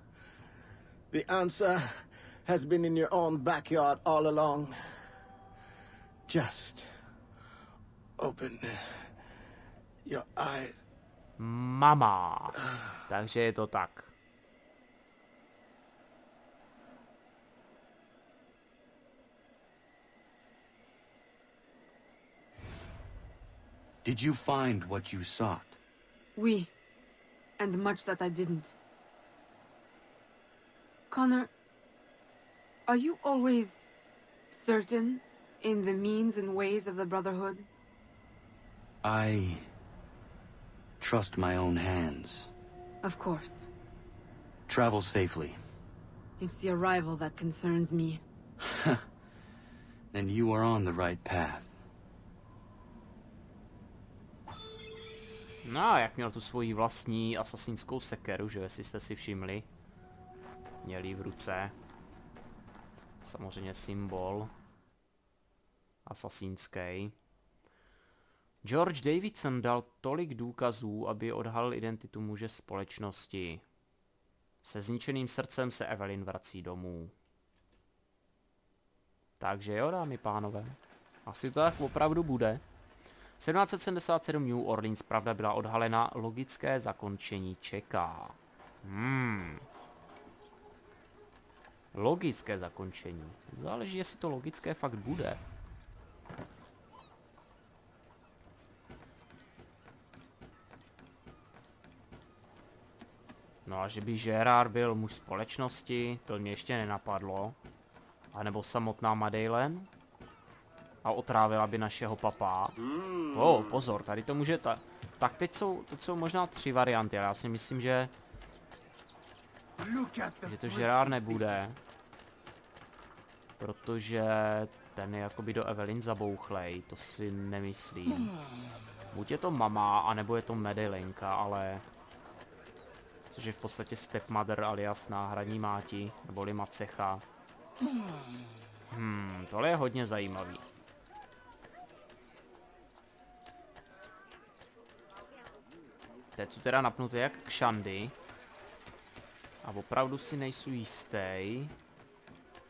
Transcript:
The answer has been in your own backyard all along. Just open your eyes. Mama. Takže je to tak. Did you find what you sought? We. And much that I didn't. Connor, are you always certain in the means and ways of the Brotherhood? I trust my own hands. Of course. Travel safely. It's the arrival that concerns me. Then you are on the right path. No a jak měl tu svoji vlastní asasínskou sekeru, že jo, jestli jste si všimli. Měl ji v ruce. Samozřejmě symbol. Asasínský. George Davidson dal tolik důkazů, aby odhalil identitu muže společnosti. Se zničeným srdcem se Evelyn vrací domů. Takže jo, dámy pánové. Asi to tak opravdu bude. 1777 New Orleans pravda byla odhalena, logické zakončení čeká. Hmm. Logické zakončení. Záleží, jestli to logické fakt bude. No a že by Gerard byl muž společnosti, to mě ještě nenapadlo. A nebo samotná Madeleine? A otrávila by našeho papá. Oh, pozor, tady to může ta... Tak teď jsou, teď jsou možná tři varianty, ale já si myslím, že... Že to Gerard nebude. Protože ten je jakoby do Evelyn zabouchlej, to si nemyslím. Buď je to mama, anebo je to Medelinka, ale... Což je v podstatě stepmother alias náhradní máti, neboli macecha. Hmm, tohle je hodně zajímavý. Teď jsou teda napnuté jak kšandy. A opravdu si nejsou jistý,